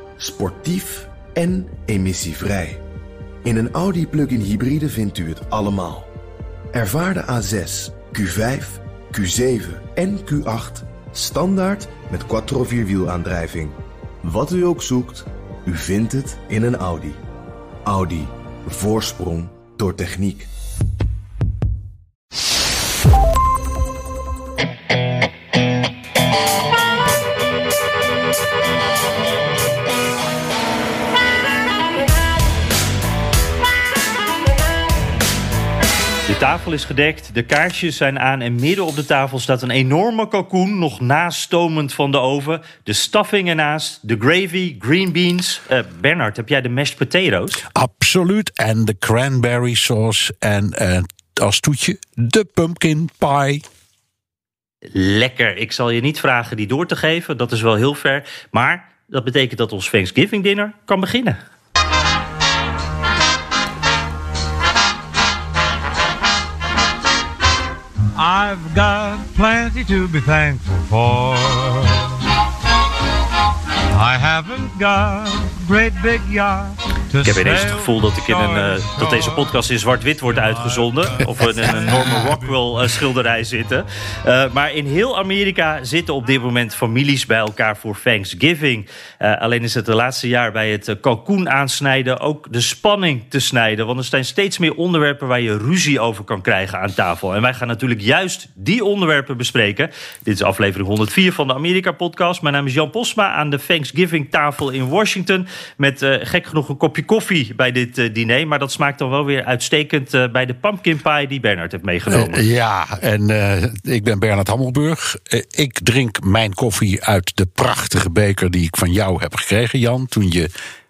Sportief en emissievrij. In een Audi plug-in hybride vindt u het allemaal. Ervaar de A6, Q5, Q7 en Q8 standaard met quattro vierwielaandrijving. Wat u ook zoekt, u vindt het in een Audi. Audi. Voorsprong door techniek. Tafel is gedekt, de kaarsjes zijn aan en midden op de tafel staat een enorme kalkoen, nog nastomend van de oven. De stuffing ernaast, de gravy, green beans. Uh, Bernard, heb jij de mashed potatoes? Absoluut. En de cranberry sauce en uh, als toetje de pumpkin pie. Lekker. Ik zal je niet vragen die door te geven, dat is wel heel ver. Maar dat betekent dat ons Thanksgiving dinner kan beginnen. I've got plenty to be thankful for. I haven't got great big yacht. Ik heb ineens het gevoel dat, ik in een, uh, dat deze podcast in zwart-wit wordt uitgezonden. Of we in een Norman Rockwell uh, schilderij zitten. Uh, maar in heel Amerika zitten op dit moment families bij elkaar voor Thanksgiving. alleen is het de laatste jaar bij het kalkoen aansnijden ook de spanning te snijden. Want er zijn steeds meer onderwerpen waar je ruzie over kan krijgen aan tafel. En wij gaan natuurlijk juist die onderwerpen bespreken. Dit is aflevering 104 van de Amerika-podcast. Mijn naam is Jan Posma aan de Thanksgiving-tafel in Washington. Met gek genoeg een kopje koffie bij dit uh, diner. Maar dat smaakt dan wel weer uitstekend uh, bij de pumpkin pie die Bernard heeft meegenomen. Uh, ja, en ik ben Bernard Hammelburg. ik drink mijn koffie uit de prachtige beker die ik van jou heb gekregen, Jan. Toen je.